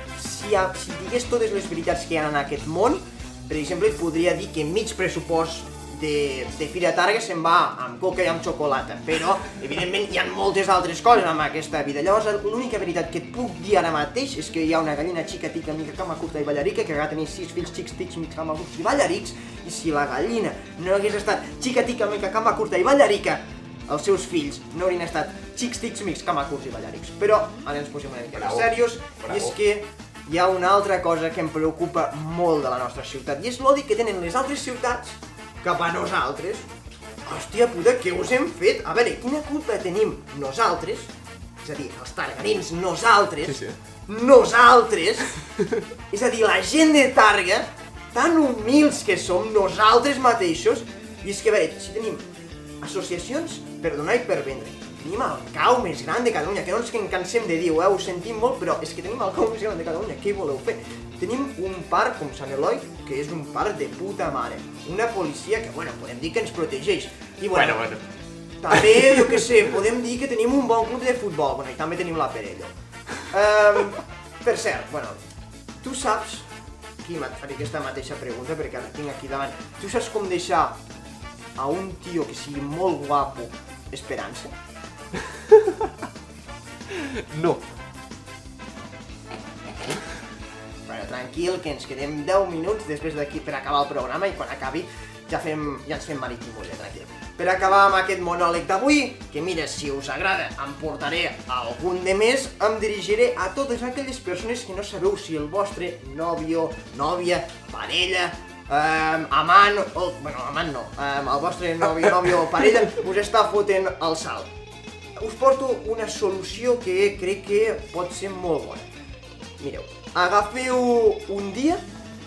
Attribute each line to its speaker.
Speaker 1: si, a, si digués totes les veritats que hi ha en aquest món, per exemple, et podria dir que mig pressupost de, de Fira Targa se'n va amb coca i amb xocolata, però, evidentment, hi ha moltes altres coses amb aquesta vida. Llavors, l'única veritat que et puc dir ara mateix és que hi ha una gallina xica, tica, mica, cama curta i ballarica, que va tenir sis fills xics, tics, mica, cama curta i ballarics, i si la gallina no hagués estat xica, tica, mica, cama curta i ballarica, els seus fills no haurien estat xics, tics, mics, cama curts i ballarics. Però ara ens posem una mica més serios i és que hi ha una altra cosa que em preocupa molt de la nostra ciutat i és l'odi que tenen les altres ciutats cap a nosaltres. Hòstia puta, què us hem fet? A veure, quina culpa tenim nosaltres, és a dir, els targarins, nosaltres,
Speaker 2: Sí, sí.
Speaker 1: nosaltres, és a dir, la gent de Targa, tan humils que som nosaltres mateixos, i és que, a veure, si tenim associacions per donar i per vendre, Tenim el cau més gran de Catalunya, que no ens que en cansem de dir, eh? ho sentim molt, però és que tenim el cau més gran de Catalunya, què hi voleu fer? Tenim un parc com Sant Eloi, que és un parc de puta mare. Una policia que, bueno, podem dir que ens protegeix. I
Speaker 2: Bueno, bueno.
Speaker 1: també, jo què sé, podem dir que tenim un bon club de futbol. Bueno, i també tenim la Perello. Um, per cert, bueno, tu saps... Quim, et faré aquesta mateixa pregunta perquè la tinc aquí davant. Tu saps com deixar a un tio que sigui molt guapo esperança?
Speaker 2: No.
Speaker 1: Bueno, tranquil, que ens quedem 10 minuts després d'aquí per acabar el programa i quan acabi ja, fem, ja ens fem marit i muller, tranquil. Per acabar amb aquest monòleg d'avui, que mira, si us agrada, em portaré a algun de més, em dirigiré a totes aquelles persones que no sabeu si el vostre nòvio, nòvia, parella, eh, amant, o... bueno, amant no, eh, el vostre nòvio, nòvio o parella us està fotent el salt. Us porto una solució que crec que pot ser molt bona. Mireu, agafeu un dia,